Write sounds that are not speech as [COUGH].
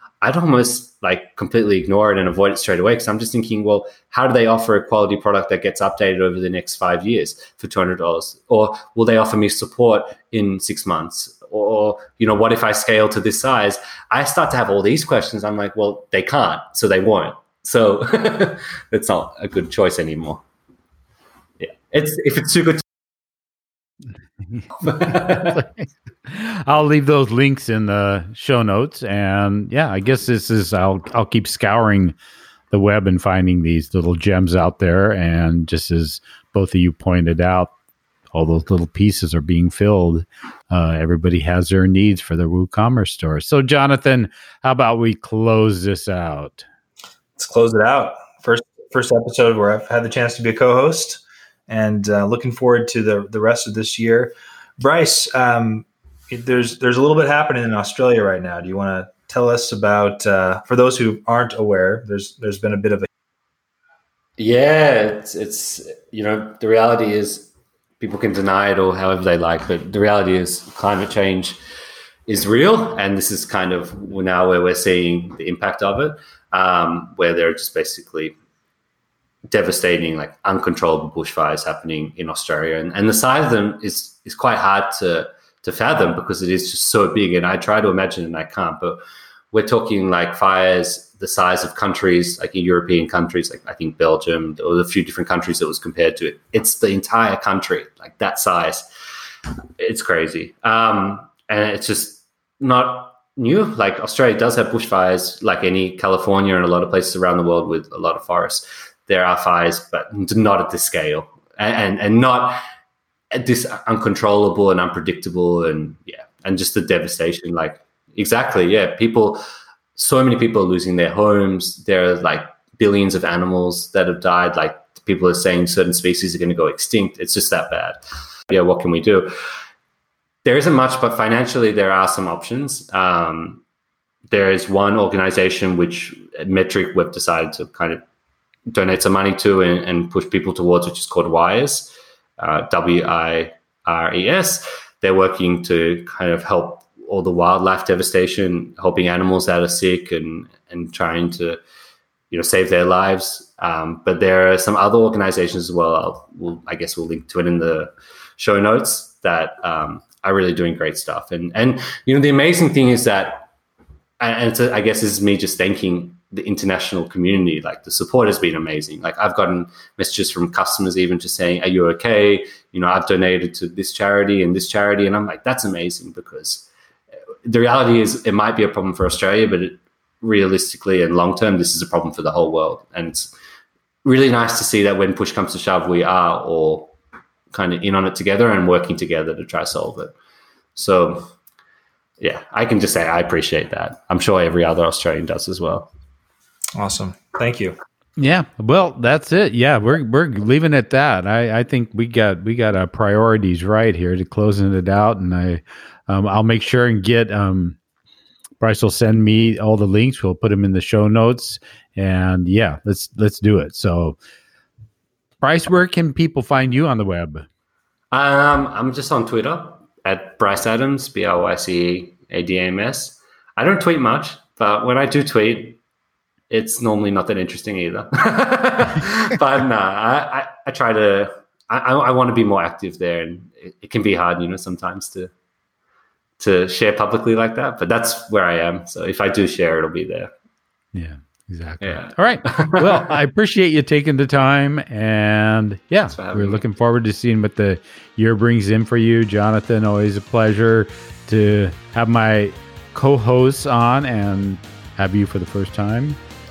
I'd almost like completely ignore it and avoid it straight away because I'm just thinking, well, how do they offer a quality product that gets updated over the next five years for two hundred dollars, or will they offer me support in six months? or you know what if i scale to this size? I start to have all these questions. I'm like well they can't so they won't. So [LAUGHS] it's not a good choice anymore. Yeah. It's if it's too good [LAUGHS] I'll leave those links in the show notes, and yeah, I guess this is I'll I'll keep scouring the web and finding these little gems out there, and just as both of you pointed out, all those little pieces are being filled. Uh, everybody has their needs for the WooCommerce store. So, Jonathan, how about we close this out? Let's close it out. First, first episode where I've had the chance to be a co-host, and uh, looking forward to the the rest of this year. Bryce, um, there's there's a little bit happening in Australia right now. Do you want to tell us about? Uh, for those who aren't aware, there's there's been a bit of a yeah, it's it's you know the reality is people can deny it or however they like, but the reality is climate change is real, and this is kind of now where we're seeing the impact of it, um, where they're just basically devastating, like uncontrollable bushfires happening in Australia, and, and the size of them is is quite hard to to fathom because it is just so big, and I try to imagine and I can't, but we're talking like fires the size of countries, like in European countries, like I think Belgium, or a few different countries that was compared to it. It's the entire country, like that size. It's crazy. Um, and it's just not new. Like Australia does have bushfires, like any California and a lot of places around the world with a lot of forests. There are fires, but not at this scale and, and, not this uncontrollable and unpredictable. And yeah, and just the devastation. Like, exactly. Yeah. People, so many people are losing their homes. There are like billions of animals that have died. Like people are saying certain species are going to go extinct. It's just that bad. Yeah, what can we do? There isn't much, but financially there are some options. Um, there is one organization which Metorik we've decided to kind of donate some money to and, and push people towards, which is called WIRES, uh, W I R E S. They're working to kind of help all the wildlife devastation, helping animals that are sick and and trying to you know save their lives. Um, but there are some other organizations as well. I'll, we'll, I guess we'll link to it in the show notes that um, are really doing great stuff. And and you know the amazing thing is that, and a, I guess this is me just thanking the international community. Like the support has been amazing. Like I've gotten messages from customers even just saying, "Are you okay?" You know, I've donated to this charity and this charity, and I'm like, that's amazing because uh, the reality is it might be a problem for Australia, but it, realistically and long term, this is a problem for the whole world. And it's really nice to see that when push comes to shove, we are all kind of in on it together and working together to try solve it. So, yeah, I can just say I appreciate that. I'm sure every other Australian does as well. Awesome. Thank you. Yeah, well, that's it. Yeah, we're we're leaving it at that. I I think we got we got our priorities right here to closing it out, and I um, I'll make sure and get um, Bryce will send me all the links. We'll put them in the show notes, and yeah, let's let's do it. So, Bryce, where can people find you on the web? Um, I'm just on Twitter at Bryce Adams, B R Y C E A D A M S. I don't tweet much, but when I do tweet, it's normally not that interesting either. [LAUGHS] but no, I, I, I, try to. I, I want to be more active there, and it, it can be hard, you know, sometimes to to share publicly like that. But that's where I am. So if I do share, it'll be there. Yeah. Exactly. Yeah. All right. [LAUGHS] Well, I appreciate you taking the time, and yeah, Thanks for having we're me. looking forward to seeing what the year brings in for you, Jonathan. Always a pleasure to have my co-hosts on and have you for the first time.